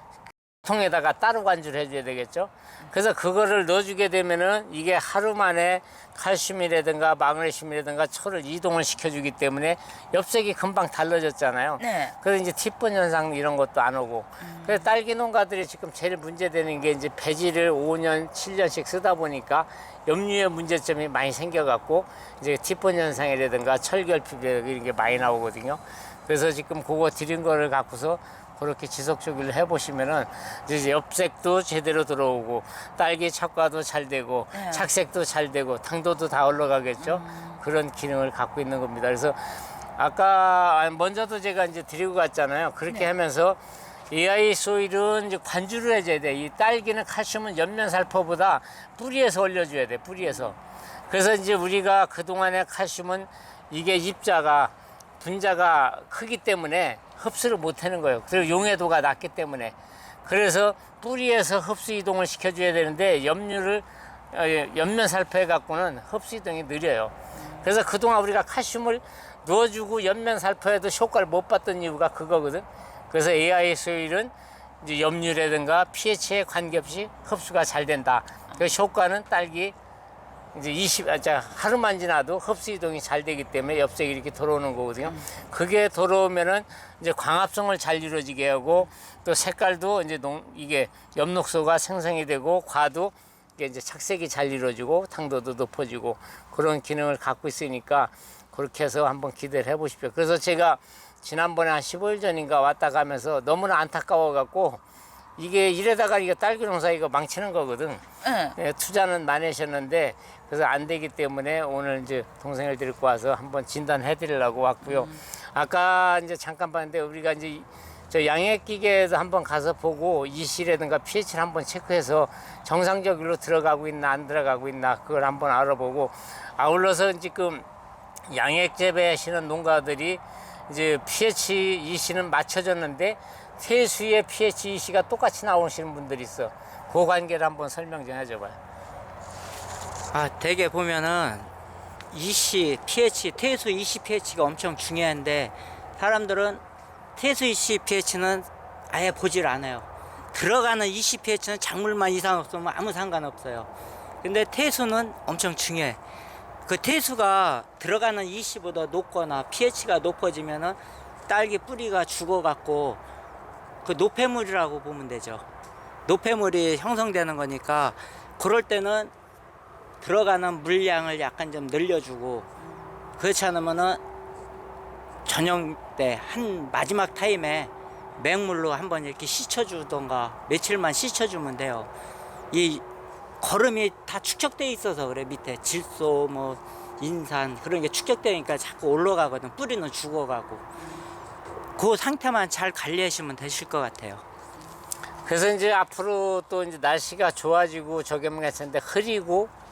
통에다가 따로 관주를 해줘야 되겠죠. 그래서 그거를 넣어주게 되면은 이게 하루 만에 칼슘이라든가 마그네슘이라든가 철을 이동을 시켜주기 때문에 엽색이 금방 달라졌잖아요. 네. 그래서 이제 티분 현상 이런 것도 안 오고. 그래서 딸기 농가들이 지금 제일 문제되는 게 이제 배지를 5년, 7년씩 쓰다 보니까 염류의 문제점이 많이 생겨갖고 이제 티분 현상이라든가 철결핍 이런 게 많이 나오거든요. 그래서 지금 그거 드린 거를 갖고서 그렇게 지속적으로 해보시면은 이제 엽색도 제대로 들어오고 딸기 착과도 잘 되고 네. 착색도 잘 되고 당도도 다 올라가겠죠. 그런 기능을 갖고 있는 겁니다. 그래서 아까 먼저도 제가 이제 드리고 갔잖아요. 그렇게 하면서 AI 소일은 이제 관주를 해줘야 돼. 이 딸기는 칼슘은 옆면살포보다 뿌리에서 올려줘야 돼. 뿌리에서. 그래서 이제 우리가 그동안의 칼슘은 이게 입자가 분자가 크기 때문에 흡수를 못 하는 거예요. 그리고 용해도가 낮기 때문에. 그래서 뿌리에서 흡수 이동을 시켜줘야 되는데 염류를 어, 예, 옆면 살포해 갖고는 흡수 이동이 느려요. 그래서 그동안 우리가 칼슘을 넣어주고 옆면 살포해도 효과를 못 봤던 이유가 그거거든. 그래서 AI 소일은 이제 염류라든가 pH에 관계없이 흡수가 잘 된다. 그 효과는 딸기 이제 20, 아, 자, 하루만 지나도 흡수 이동이 잘 되기 때문에 엽색이 이렇게 들어오는 거거든요. 그게 들어오면은 이제 광합성을 잘 이루어지게 하고 또 색깔도 이제 농, 이게 엽록소가 생성이 되고 과도 이게 이제 착색이 잘 이루어지고 당도도 높아지고 그런 기능을 갖고 있으니까 그렇게 해서 한번 기대를 해보십시오. 그래서 제가 지난번에 한 15일 전인가 왔다 가면서 너무나 안타까워 갖고 이게 이래다가 이거 딸기 농사 이거 망치는 거거든. 응. 예, 투자는 많이 하셨는데 그래서 안 되기 때문에 오늘 이제 동생을 데리고 와서 한번 진단해 드리려고 왔고요. 아까 이제 잠깐 봤는데 우리가 이제 이- 저 양액 기계에도 한번 가서 보고 이시라든가 pH를 한번 체크해서 정상적으로 들어가고 있나 안 들어가고 있나 그걸 한번 알아보고 아울러서 지금 양액 재배하시는 농가들이 이제 pH 이시는 맞춰졌는데 세수의 pH 이시가 똑같이 나오시는 분들이 있어. 그 관계를 한번 설명 좀 해줘봐요. 아, 되게 보면은 이시, pH, 태수 이시 pH가 엄청 중요한데 사람들은 태수 이시 pH는 아예 보질 않아요. 들어가는 이시 pH는 작물만 이상 없으면 아무 상관없어요. 근데 태수는 엄청 중요해. 그 태수가 들어가는 이시보다 높거나 pH가 높아지면은 딸기 뿌리가 죽어갖고 그 노폐물이라고 보면 되죠. 노폐물이 형성되는 거니까 그럴 때는 들어가는 물량을 약간 좀 늘려주고 그렇지 않으면은 저녁 때 한 마지막 타임에 맹물로 한번 이렇게 씻어주던가 며칠만 씻어주면 돼요. 이 거름이 다 축적돼 있어서 그래 밑에 질소 뭐 인산 그런 게 축적되니까 자꾸 올라가거든 뿌리는 죽어가고 그 상태만 잘 관리하시면 되실 것 같아요. 그래서 이제 앞으로 또 이제 날씨가 좋아지고 저겸 같은데 흐리고